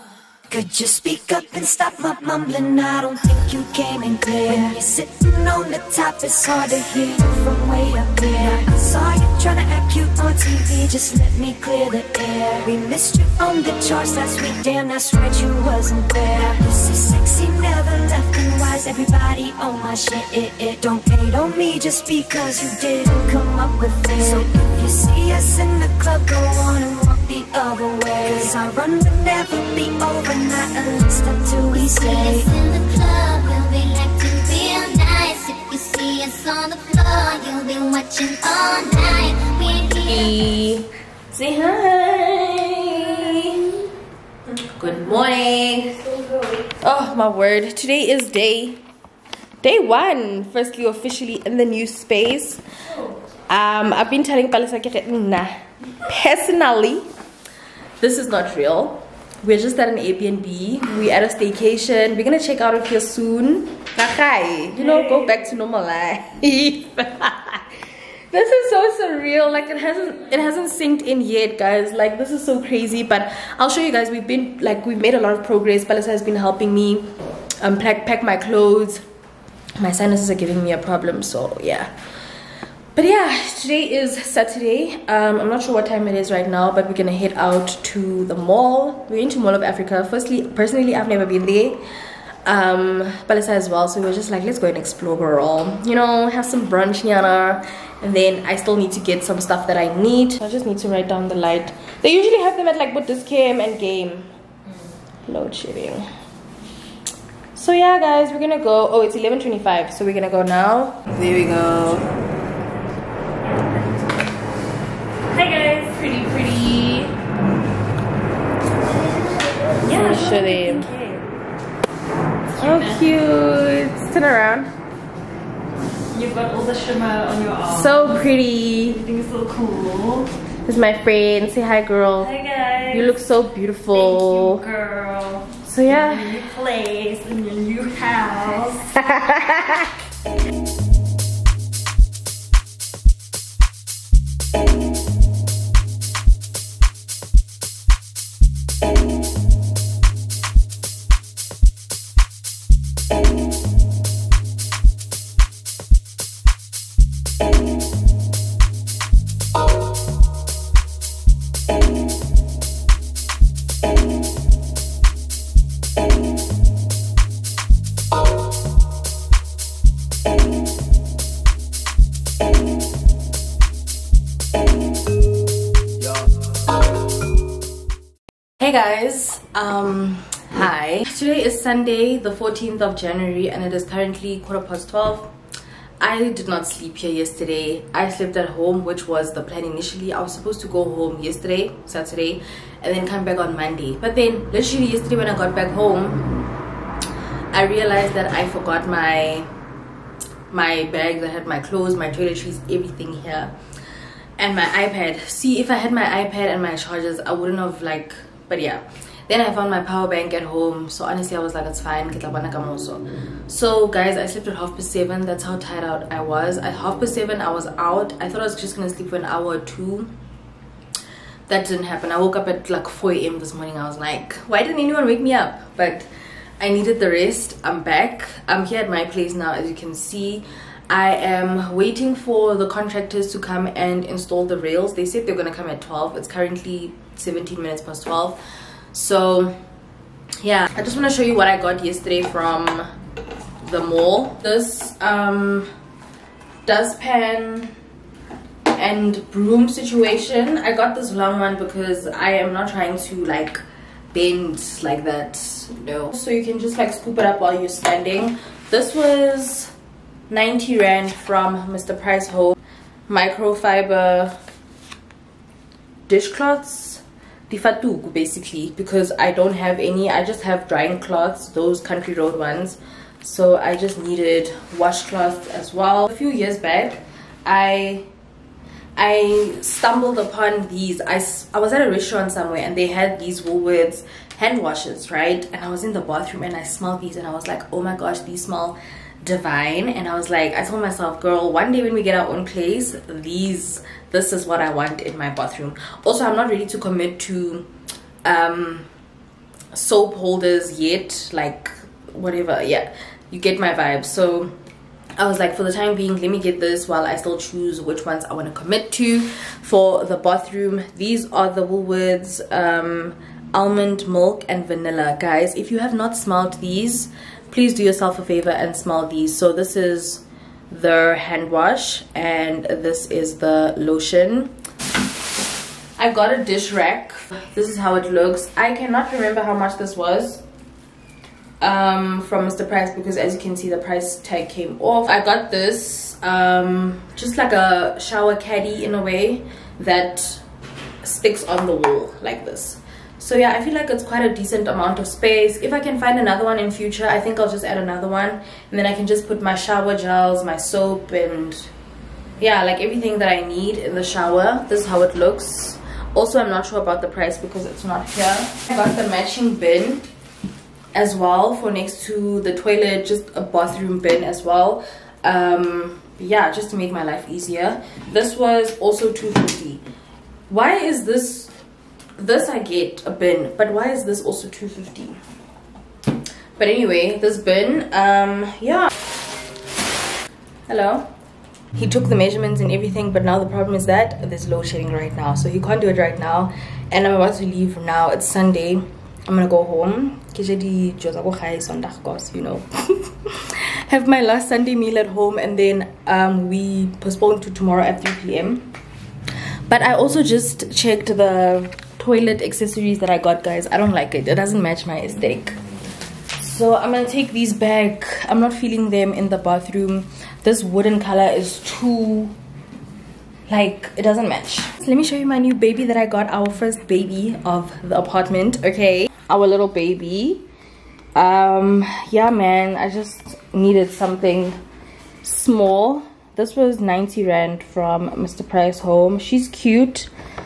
Could you speak up and stop my mumbling? I don't think you came in clear. When you're sitting on the top, it's hard to hear from way up there. I saw you trying to act cute on TV, just let me clear the air. We missed you on the charts last week, damn, that's right, you wasn't there. See sexy, never left, and wise everybody on my shit? It, it don't hate on me just because you didn't come up with it. So if you see us in the club, go on and walk the other way. Cause our run would never be over, not at least until we us in the club, we'll be. If Hey, say hi. Good morning. Oh my word. Today is day day one. Firstly, officially in the new space. Um, I've been telling Palisa personally, this is not real. We're just at an Airbnb. We're at a staycation. We're gonna check out of here soon. You know, go back to normal life. this is so surreal like it hasn't it hasn't synced in yet guys like this is so crazy but i'll show you guys we've been like we've made a lot of progress Palisa has been helping me um pack, pack my clothes my sinuses are giving me a problem so yeah but yeah today is saturday um i'm not sure what time it is right now but we're gonna head out to the mall. We're into mall of africa. Firstly personally i've never been there. Um Palisa as well so we were just like let's go and explore girl. You know have some brunch Nyana and then I still need to get some stuff that I need. I just need to write down the light. They usually have them at like what this and game. Load shedding. So yeah guys we're gonna go. Oh it's 11:25 so we're gonna go now. There we go hi guys pretty pretty yeah show them Oh, cute. Turn around. You've got all the shimmer on your arm. So pretty. Everything is so cool. This is my friend. Say hi, girl. Hi guys. You look so beautiful. Thank you, girl. So yeah. In your new place, in your new house. Today is Sunday, the 14th of January and it is currently quarter past 12. I did not sleep here yesterday. I slept at home, which was the plan initially. I was supposed to go home yesterday, Saturday, and then come back on Monday. But then literally yesterday when I got back home, I realized that I forgot my my bag that had my clothes, my toiletries, everything here. And my iPad. See, if I had my iPad and my chargers, I wouldn't have like but yeah. Then I found my power bank at home. So honestly I was like it's fine. So guys, I slept at half past seven. That's how tired out I was. At half past seven I was out. I thought I was just gonna sleep for an hour or two. That didn't happen. I woke up at like 4 a.m. this morning. I was like, why didn't anyone wake me up? But I needed the rest. I'm back. I'm here at my place now, as you can see. I am waiting for the contractors to come and install the rails. They said they're gonna come at 12. It's currently 17 minutes past 12. So yeah, I just want to show you what I got yesterday from the mall. This um dustpan and broom situation. I got this long one because I am not trying to like bend like that. No. So you can just like scoop it up while you're standing. This was 90 rand from Mr. Price Home. Microfiber dishcloths. Difatugu basically because I don't have any. I just have drying cloths, those country road ones. So I just needed washcloths as well. A few years back, I I stumbled upon these. I, I was at a restaurant somewhere and they had these Woolworths hand washers, right? And I was in the bathroom and I smelled these and I was like, oh my gosh, these smell divine. And I was like, I told myself, girl, one day when we get our own place, these, this is what I want in my bathroom. Also, I'm not ready to commit to um, soap holders yet, like whatever. Yeah, you get my vibe. So I was like, for the time being, let me get this while I still choose which ones I want to commit to for the bathroom. These are the Woolworths um, almond milk and vanilla. Guys, if you have not smelled these, please do yourself a favor and smell these. So this is the hand wash and this is the lotion. I got a dish rack. This is how it looks. I cannot remember how much this was um from mr price because as you can see the price tag came off i got this um just like a shower caddy in a way that sticks on the wall like this so yeah i feel like it's quite a decent amount of space. If i can find another one in future i think i'll just add another one. And then i can just put my shower gels my soap and yeah like everything that i need in the shower. This is how it looks. Also i'm not sure about the price because it's not here. I got the matching bin as well for next to the toilet just a bathroom bin as well. Um yeah just to make my life easier. This was also 250 why is this this i get a bin but why is this also 250 but anyway this bin um yeah hello he took the measurements and everything but now the problem is that there's load shedding right now so he can't do it right now and i'm about to leave now it's sunday I'm gonna go home. You know. Have my last Sunday meal at home and then um, we postpone to tomorrow at 3 p.m. But I also just checked the toilet accessories that I got, guys. I don't like it. It doesn't match my aesthetic. So I'm gonna take these back. I'm not feeling them in the bathroom. This wooden color is too like it doesn't match so let me show you my new baby that i got our first baby of the apartment okay our little baby um yeah man i just needed something small this was 90 rand from mr price home she's cute